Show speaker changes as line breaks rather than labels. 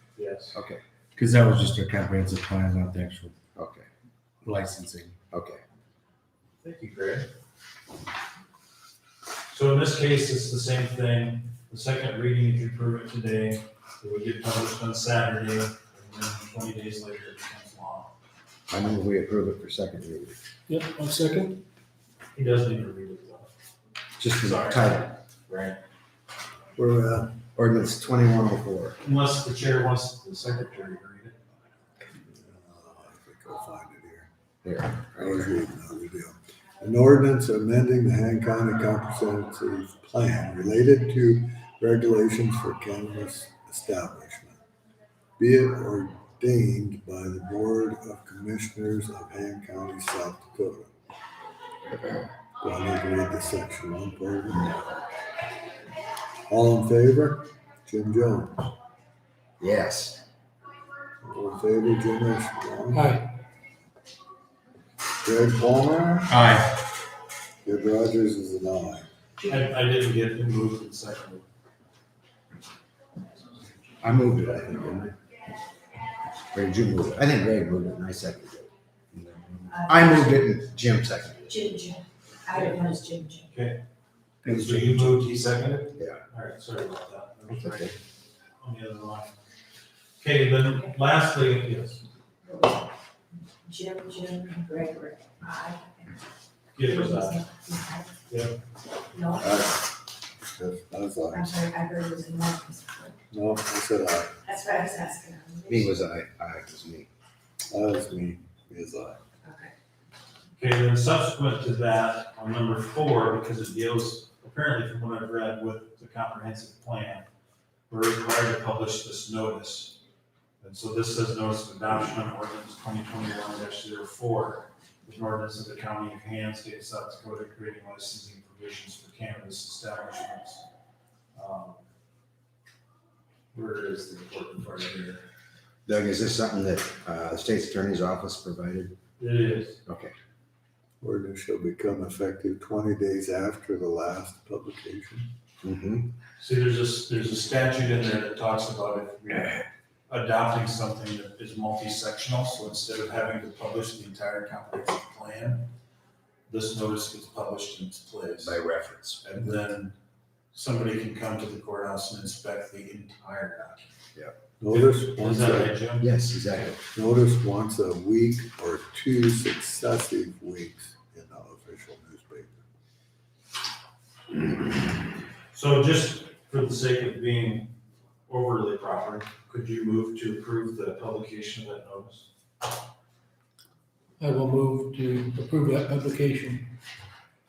Yes.
Okay,
Because that was just a comprehensive plan, not the actual
okay,
licensing.
okay.
Thank you, Greg. So in this case, it's the same thing. The second reading, if you approve it today, it would get published on Saturday, and then twenty days later, it becomes law.
I move we approve it for second reading.
Yep, I'll second.
He does need to read it though.
Just for the
Sorry.
title,
Right.
we're, uh, ordinance twenty-one oh four.
Unless the chair wants the secretary to read it.
I'll find it here.
Here.
I was reading on the deal. An ordinance amending the Han County Comprehensive Plan related to regulations for cannabis establishment. Be it ordained by the Board of Commissioners of Han County, South Dakota. Do I need to read the section one part? All in favor? Jim Jones.
Yes,
All in favor, Jim Ashenbaum.
Aye.
Greg Palmer.
Aye.
Dave Rogers is an aye.
I, I didn't get it moved and seconded.
I moved it, I think, didn't I? Or did you move it? I think Greg moved it and I seconded it. I moved it and Jim seconded it.
Jim Jim. Uh, I don't know, it's Jim Jim.
So you moved, he seconded?
Yeah.
All right, sorry about that. That was
That's
right
okay.
On the other line. Okay, then lastly, yes,
Jim Jim and Gregory. I.
give us that. Yeah.
No,
Aye. That's, that's aye.
I'm sorry, I heard it was in Marcus.
No, I said aye.
That's what I was asking.
Me was I, I was me.
Aye is me, is aye.
Okay.
Okay, then subsequent to that, on number four, because it deals, apparently from what I've read, with the comprehensive plan, we're required to publish this notice. And so this says notice of adoption of ordinance twenty twenty-one 4 an ordinance of the county of Han, state of South Dakota, creating licensing provisions for cannabis establishments. Um, Where is the important part here?
Doug, is this something that, uh, the state's attorney's office provided?
It is.
Okay,
Ordinance shall become effective twenty days after the last publication.
mm-hmm,
See, there's a, there's a statute in there that talks about if you're adopting something that is multi-sectional, so instead of having to publish the entire comprehensive plan, this notice gets published in its place.
by reference.
And then somebody can come to the courthouse and inspect the entire
Notice
document. Is
once
that
a,
right, Jim?
Yes, exactly.
notice once a week or two successive weeks in the official newspaper.
So just for the sake of being overly proper, could you move to approve the publication of that notice?
I will move to approve that application.